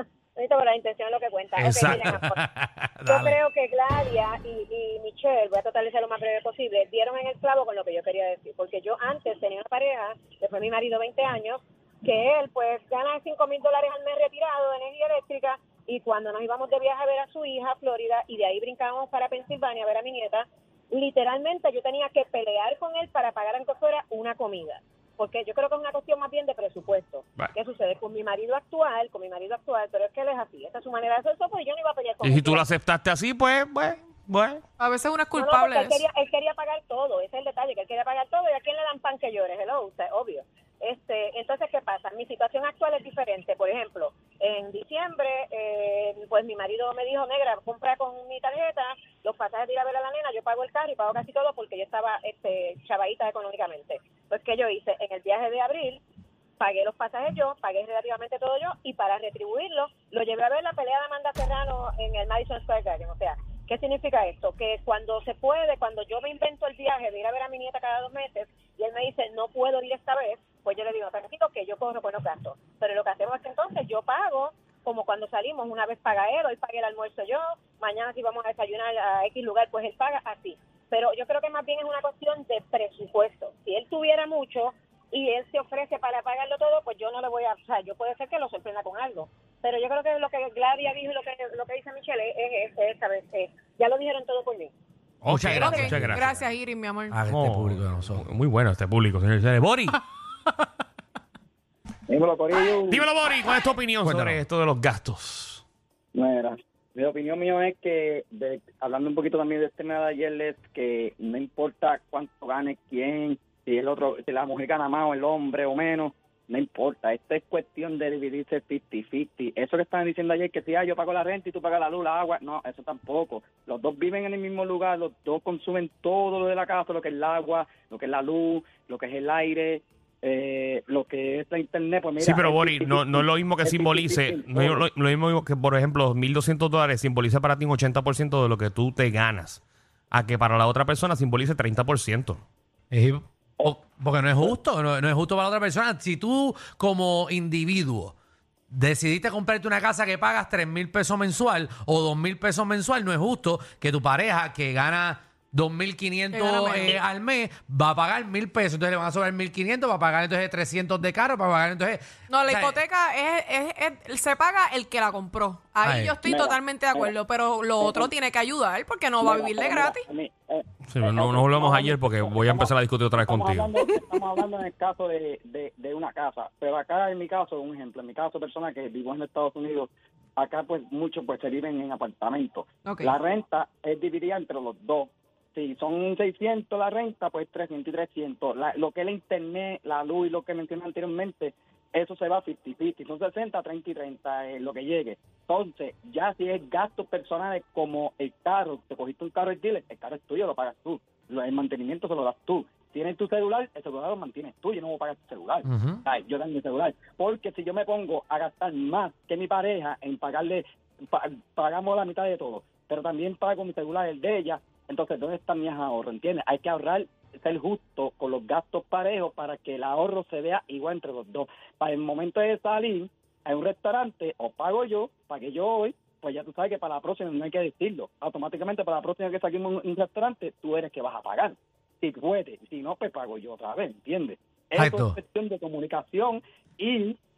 Bonito, pero la intención es lo que Ah, cuenta. Ok, Exacto. miren, amor. pues, yo Dale. creo que Gladia y, y Michelle, voy a tratar de ser lo más breve posible, dieron en el clavo con lo que yo quería decir. Porque yo antes tenía una pareja, que fue mi marido 20 años, que él pues gana 5 mil dólares al mes retirado de energía eléctrica y cuando nos íbamos de viaje a ver a su hija a Florida y de ahí brincábamos para Pensilvania a ver a mi nieta, literalmente yo tenía que pelear con él para pagar aunque fuera una comida. Porque yo creo que es una cuestión más bien de presupuesto. Vale. ¿Qué sucede con mi marido actual? Con mi marido actual, pero es que él es así. Esa es su manera de hacer eso, pues yo no iba a pelear con Y él. si tú lo aceptaste así, pues, pues, pues. A veces uno es No, no, culpable porque de él, eso. quería, él quería pagar todo, ese es el detalle, que él quería pagar todo y a quién le dan pan que llore, hello, usted, obvio. Este, entonces, ¿qué pasa? Mi situación actual es diferente. Por ejemplo, en diciembre, eh, pues mi marido me dijo, negra, compra con mi tarjeta los pasajes de ir a ver a la nena, yo pago el carro y pago casi todo porque yo estaba este, chavadita económicamente. Pues, ¿qué yo hice? En el viaje de abril, pagué los pasajes yo, pagué relativamente todo yo y para retribuirlo, lo llevé a ver la pelea de Amanda Serrano en el Madison Square Garden. O sea, ¿qué significa esto? Que cuando se puede, cuando yo me invento el viaje de ir a ver a mi nieta cada dos meses y él me dice, no puedo ir esta vez, pues yo le digo, tranquilo, que yo corro buenos gastos. Pero lo que hacemos es que entonces yo pago como cuando salimos, una vez paga él, hoy pagué el almuerzo yo, mañana si vamos a desayunar a X lugar, pues él paga así. Pero yo creo que más bien es una cuestión de presupuesto. Si él tuviera mucho y él se ofrece para pagarlo todo, pues yo no le voy a, o sea, yo puede ser que lo sorprenda con algo. Pero yo creo que lo que Gladia dijo y lo que, lo que dice Michelle es, es, es, ¿sabes? Es- ya lo dijeron todo por mí. Muchas gracias, Ok, muchas gracias. Gracias, Iris, mi amor. A ver, Oh, este público de nosotros. Muy bueno este público, señores. y señores. Bori, Dímelo, Corillo. dímelo, Bori, ¿cuál es tu opinión Cuéntanos. sobre esto de los gastos? Mira, mi opinión mía es que, de- hablando un poquito también de este tema de ayer, es que no importa cuánto gane quién, si el otro, si la mujer gana más o el hombre o menos, no importa. Esto es cuestión de dividirse 50-50. Eso que estaban diciendo ayer, que si ah, yo pago la renta y tú pagas la luz, la agua, no, eso tampoco. Los dos viven en el mismo lugar, los dos consumen todo lo de la casa, lo que es el agua, lo que es la luz, lo que es el aire. eh, lo que es la internet, pues mira, sí, pero es Bori, no, no es lo mismo que 50-50, simbolice, no es lo, lo mismo que, por ejemplo, 1.200 dólares simboliza para ti un 80% de lo que tú te ganas, a que para la otra persona simbolice 30%. Eh, po- Porque no es justo, no, no es justo para la otra persona. Si tú, como individuo, decidiste comprarte una casa que pagas 3 mil pesos mensual o 2 mil pesos mensual, no es justo que tu pareja que gana Que gana 2.500 menos. eh, al mes va a pagar 1.000 pesos. Entonces le van a sobrar 1.500, va a pagar entonces 300 de carro, va a pagar entonces... No, o la sea, hipoteca es, es- es- se paga el que la compró. Ahí Ahí. yo estoy Mira, totalmente de acuerdo, pero lo otro tiene que ayudar porque no va a Mira, vivir de mira, gratis. a mí, eh, Sí, pero no, no volvamos ayer porque voy a empezar a discutir otra vez estamos contigo. hablando- estamos hablando en el caso de, de, de una casa, pero acá en mi caso, un ejemplo, en mi caso, persona que vivo en Estados Unidos, acá pues muchos pues se viven en apartamentos. Ok. La renta es dividida entre los dos. Si son 600 la renta, pues 300 y 300. La- lo que es la internet, la luz y lo que mencioné anteriormente, eso se va a 50-50. Son 60, 30 y 30, eh, lo que llegue. Entonces, ya si es gastos personales como el carro, te cogiste un carro del dealer, el carro es tuyo, lo pagas tú. Lo- El mantenimiento se lo das tú. Tienes tu celular, el celular lo mantienes tú, yo no voy a pagar tu celular. Ujú. Ay, yo tengo mi celular. Porque si yo me pongo a gastar más que mi pareja en pagarle, pa- pagamos la mitad de todo, pero también pago mi celular, el de ella, entonces, ¿dónde están mis ahorros? ¿Entiendes? Hay que ahorrar, ser justo con los gastos parejos para que el ahorro se vea igual entre los dos. Para el momento de salir a un restaurante, o pago yo, pagué yo hoy, pues ya tú sabes que para la próxima no hay que decirlo. Automáticamente para la próxima que saquemos un, un restaurante, tú eres que vas a pagar. Si puedes, si no, pues pago yo otra vez, ¿entiendes? Eso Exacto. es cuestión de comunicación y,